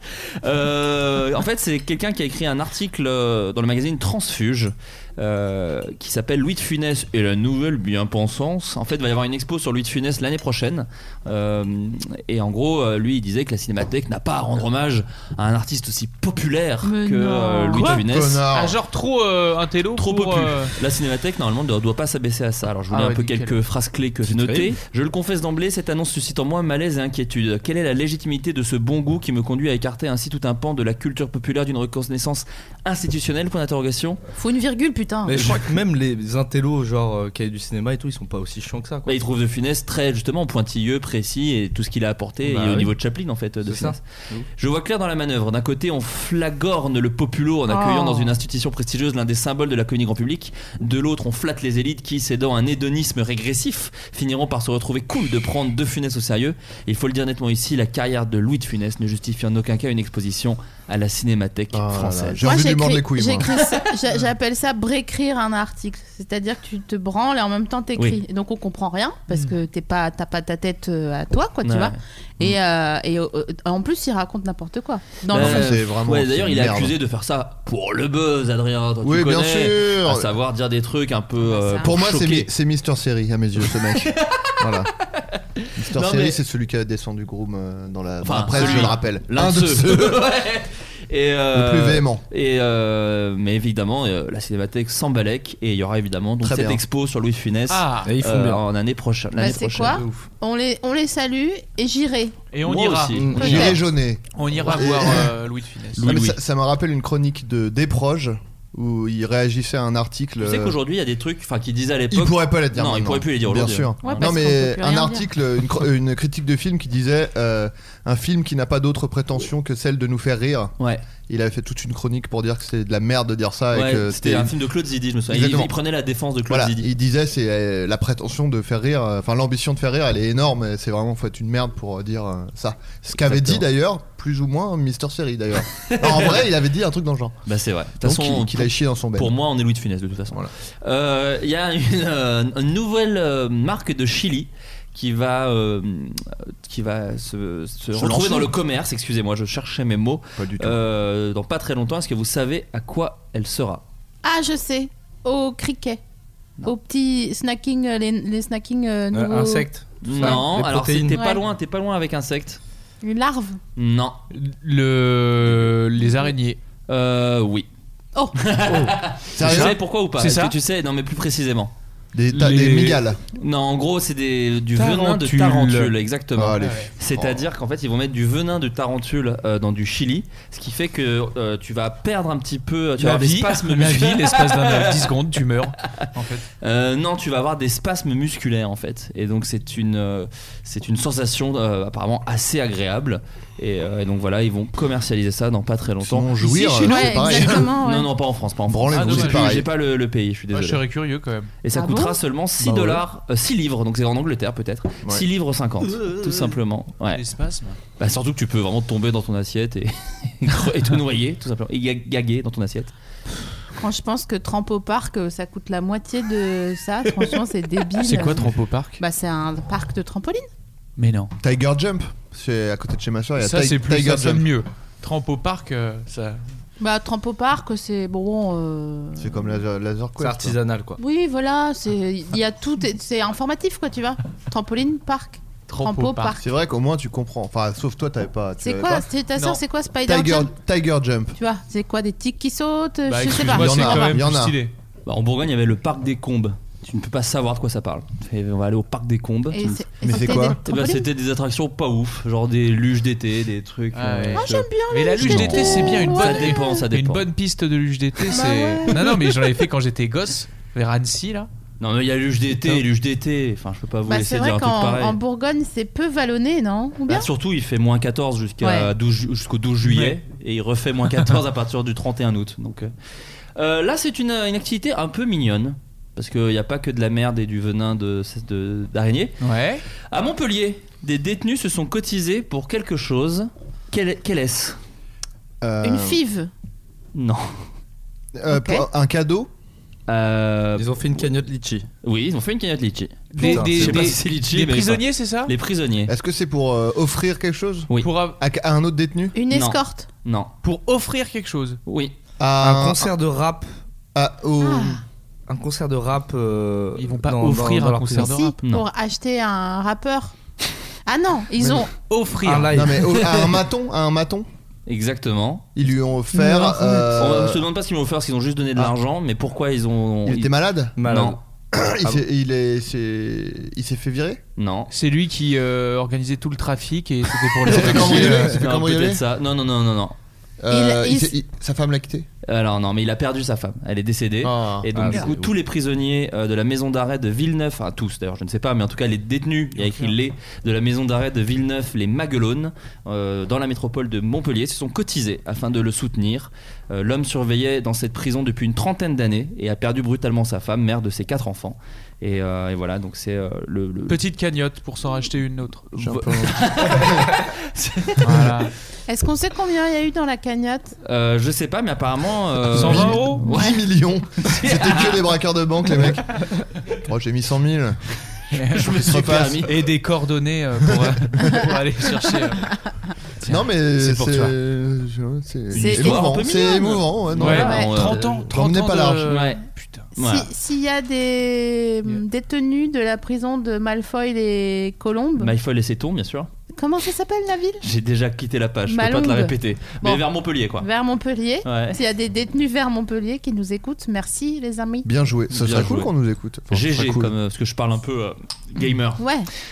Euh, en fait, c'est quelqu'un qui a écrit un article euh, dans le magazine Transfuge euh, qui s'appelle Louis de Funès et la nouvelle bien-pensance. En fait, il va y avoir une expo sur Louis de Funès l'année prochaine. Euh, et en gros, euh, lui, il disait que la Cinémathèque n'a pas à rendre hommage à un artiste aussi populaire Mais que non. euh, Louis Quoi de Funès. Connard. Ah, genre trop euh, un télo Trop pour, popu. euh, La Cinémathèque, normalement, ne doit pas s'abaisser à ça. Alors, je vous Ah lis un ouais, peu nickel. quelques phrases clés que j'ai notées. terrible. Je le confesse d'emblée, cette annonce suscite en moi malaise et inquiétude. Quelle est la légitimité de ce bon goût qui me conduit à écarter ainsi tout un pan de la culture populaire d'une reconnaissance institutionnelle Point d'interrogation. Faut une virgule, putain. Mais je crois que même les intellos, genre, euh, qui avaient du cinéma et tout, ils sont pas aussi chiants que ça. Quoi. Là, Bah, il trouve de Funès très justement pointilleux, précis et tout ce qu'il a apporté Bah et au oui. niveau de Chaplin en fait de C'est ça. Funès. Je vois clair dans la manœuvre. D'un côté, on flagorne le populo en accueillant Oh. dans une institution prestigieuse l'un des symboles de la communauté grand public. De l'autre, on flatte les élites qui, cédant à un hédonisme régressif, finiront par se retrouver cool de prendre De Funès au sérieux. Il faut le dire nettement ici, la carrière de Louis de Funès ne justifie en aucun cas une exposition à la Cinémathèque française. j'ai Moi, envie de lui j'ai mordre Écris- j'écris ça- j'a- J'appelle ça brécrire un article. C'est-à-dire que tu te branles et en même temps t'écris. Oui. Mm. Et Donc on comprend rien parce que t'es pas, t'as pas ta tête euh, à toi, quoi, tu Ouais. Mm. vois. Et, euh, et euh, en plus, il raconte n'importe quoi. Dans Bah, le sens- ouais, d'ailleurs, c'est il est une accusé merde. de faire ça pour le buzz, Adrien. toi, tu Oui, bien connais, sûr. À savoir dire des trucs un peu. euh, Pour moi, c'est, choqués. mi- c'est Mister Série à mes yeux, ce mec. voilà. Mister Non, Série, mais- c'est celui qui a descendu Groom euh, dans la, dans Enfin, la presse, celui- je le rappelle. L'un de ceux. Ouais. Et euh, Le plus véhément. Et euh, mais évidemment, euh, la cinémathèque s'emballait et il y aura évidemment donc Très cette bien. expo sur Louis de Funès Ah. euh, Et ils font bien. en année prochaine. Bah, L'année c'est prochaine. quoi on les, on les salue et j'irai. Et on Moi Ah, ira. aussi. Mm. J'irai Peut-être. jauner. On ira Et- voir euh, Louis de Funès. Ah, mais Ça, ça me rappelle une chronique de Desproges où il réagissait à un article. Tu sais euh, qu'aujourd'hui, il y a des trucs enfin, qui disaient à l'époque. Il pourrait pas les dire. Non, il maintenant. pourrait plus les dire Bien aujourd'hui. hein. sûr. non, mais un article, une, cro- une critique de film qui disait euh, un film qui n'a pas d'autre prétention que celle de nous faire rire. Ouais. Il avait fait toute une chronique pour dire que c'est de la merde de dire ça. et Ouais, que c'était un film de Claude Zidi, je me souviens. Il- Exactement. il prenait la défense de Claude Voilà, Zidi. il disait c'est euh, la prétention de faire rire, euh, enfin l'ambition de faire rire, elle est énorme. et C'est vraiment faut être une merde pour euh, dire euh, ça. Ce qu'avait dit Exactement. d'ailleurs plus ou moins Mister Série d'ailleurs. Non, en vrai, il avait dit un truc dans le genre. Bah c'est vrai. De toute Donc, façon, il- qu'il aille chier dans son bain. Pour moi, on est Louis de Funès de toute façon. Euh, Il y a une, euh, une nouvelle euh, marque de Chili qui va euh, qui va se, Se se lancer. retrouver dans le commerce. Excusez-moi, je cherchais mes mots. Euh, dans pas très longtemps, est-ce que vous savez à quoi elle sera Ah, je sais. Au criquet. Au petit snacking, euh, les, les snacking euh, nouveaux. Non. Les alors protéines. c'était pas Ouais. loin. T'es pas loin avec insectes. Une larve. Non. Le... Les araignées. Euh, oui. Oh, Tu sais pourquoi ou pas C'est Est-ce ça que tu sais Non, mais plus précisément. Des, t'as des Les- mygales. Non, en gros, c'est des- du venin de Tarentule. tarentule, exactement. Ah, les- C'est-à-dire qu'en fait, ils vont mettre du venin de tarentule euh, dans du chili, ce qui fait que euh, tu vas perdre un petit peu. Tu vas la avoir des vie, spasmes la vie, musculaires. l'espace d'un 10 secondes, tu meurs. En fait. Euh, non, tu vas avoir des spasmes musculaires en fait, et donc c'est une euh, c'est une sensation euh, apparemment assez agréable. Et, euh, et donc voilà, ils vont commercialiser ça dans pas très longtemps. Sinon, jouir, euh, Ici, chez nous. c'est Ouais, pareil. exactement, ouais. Non, non, pas en France, pas en France. Branlez-vous, Ah, c'est J'ai- pareil. J'ai pas le, le pays, je suis désolé. je serais curieux quand même. Et ça Ah coûtera bon seulement 6 Bah ouais. dollars, euh, 6 livres, donc c'est en Angleterre peut-être. 6 livres 50, tout simplement. Ouais. L'espace, moi. Bah, surtout que tu peux vraiment tomber dans ton assiette et, et te noyer, tout simplement, et ga- gaguer dans ton assiette. Quand je pense que Tramp au parc, euh, ça coûte la moitié de ça, franchement, c'est débile. C'est quoi, Tramp au parc Bah, c'est un parc de trampoline. Mais non. Tiger Jump, c'est à côté de chez ma soeur. Il y a Ça, Ti- c'est plus, Tiger ça sonne Jump. mieux. Trempe au parc, euh, ça. Bah, Trampo Park, c'est bon. euh, C'est comme Laser, laser Quest. C'est artisanal quoi. Oui, voilà, c'est il y a tout, est- c'est informatif quoi, tu vois. Trampoline parc. Trampo parc. C'est vrai qu'au moins tu comprends. Enfin, sauf toi, t'avais pas. tu C'est l'avais quoi pas. C'est ta sœur, c'est quoi Spider Tiger, Jump Tiger Jump. Tu vois, c'est quoi des tics qui sautent Bah, Je sais pas. excuse-moi, Il y en a, il y en a. Bah, en Bourgogne, il y avait le parc des Combes. Tu ne peux pas savoir de quoi ça parle. Et on va aller au parc des Combes. Et c'est- Mais et c'est c'était quoi des Eh ben, trampolines C'était des attractions pas ouf, genre des luges d'été, des trucs. Ah ouais. euh, Moi, je- j'aime bien Mais la luge d'été, c'est bien une Ça bonne, dépend, ça dépend. Bah Une bonne piste de luge d'été, c'est. Non, non, mais j'en avais fait quand j'étais gosse, vers Annecy là. Non, mais il y a luge d'été, luge d'été. Enfin, je peux pas vous Bah, laisser c'est vrai dire un truc qu'en pareil. en Bourgogne, c'est peu vallonné, non Ou bien Bah, surtout, il fait moins 14 jusqu'à Ouais. 12 ju- jusqu'au 12 juillet et il refait moins 14 à partir du 31 août. Donc euh, euh, là, c'est une, une activité un peu mignonne parce qu'il n'y a pas que de la merde et du venin de de- d'araignée. Ouais. À Montpellier, des détenus se sont cotisés pour quelque chose. Quel, est- quel est-ce Euh, Une five. Non. Euh, Ok. pour- un cadeau Euh, Ils ont fait une cagnotte litchi. Euh, Oui, ils ont fait une cagnotte litchi. Des- Putain, des- je sais pas des- si c'est litchi, des mais- prisonniers, c'est ça Les prisonniers. Est-ce que c'est pour euh, offrir quelque chose Oui. Pour à, à un autre détenu Une Non. escorte. Non. Pour offrir quelque chose. Oui. Ah, Ah, un concert de rap. oh. Ah. Un concert de rap. euh, Ils vont pas dans- offrir dans- dans un leur concert prison. de rap. pour acheter un rappeur. Ah non, ils Mais- ont Offrir. Un live. Non, mais au- à un maton, à un maton. Exactement. Ils lui ont offert. On- euh, ah. On se demande pas ce qu'ils m'ont offert, parce qu'ils ont juste donné de l'argent, mais pourquoi ils ont. Il était malade Non. il Ah s'est- il est- s'est- il s'est fait virer Non. C'est lui qui euh, organisait tout le trafic et c'était pour les. euh, Il s'est fait cambrioler, il s'est fait euh, Non, cambrioler. peut-être ça. Non, non, non, non, non. Euh, Il- il il- s'est- il- Sa femme l'a quitté Alors non, mais il a perdu sa femme. Elle est décédée. Ah. et donc Ah, du c'est coup, ouf. tous les prisonniers euh, de la maison d'arrêt de Villeneuve, enfin tous d'ailleurs, je ne sais pas, mais en tout cas les détenus, il y a écrit les de la maison d'arrêt de Villeneuve, les Maguelones, euh, dans la métropole de Montpellier, se sont cotisés afin de le soutenir. Euh, L'homme surveillait dans cette prison depuis une trentaine d'années et a perdu brutalement sa femme, mère de ses quatre enfants. Et, euh, et voilà, donc c'est euh, le, le- Petite cagnotte pour s'en racheter une autre. J'ai un peu Voilà. Ah. Est-ce qu'on sait combien il y a eu dans la cagnotte Euh, je sais pas, mais apparemment. euh, 120 euros 10 millions C'était que des braqueurs de banque, les mecs. Oh, j'ai mis 100 000. Je me suis Repasse. permis. Et des coordonnées euh, pour, euh, pour aller chercher. euh. Non, mais C'est c'est. pour toi. je- C'est C'est histoire émouvant. un peu C'est mignonne. émouvant, ouais. non, Ouais, mais- non, euh, 30 ans, 30 L'emmenez ans pas de- large. Ouais. Si- Voilà. S'il y a des hum, détenus de la prison de Malfoy et Colombes, Myfall et ses tons, bien sûr. comment ça s'appelle la ville J'ai déjà quitté la page, je peux pas te la Malonde. répéter. Bon. Mais vers Montpellier, quoi. Vers Montpellier. Ouais. S'il y a des détenus vers Montpellier qui nous écoutent, merci les amis. Bien joué. Ça Bien serait cool joué. qu'on nous écoute. Enfin, ça serait GG, cool. comme, euh, parce que je parle un peu euh, gamer. Ouais.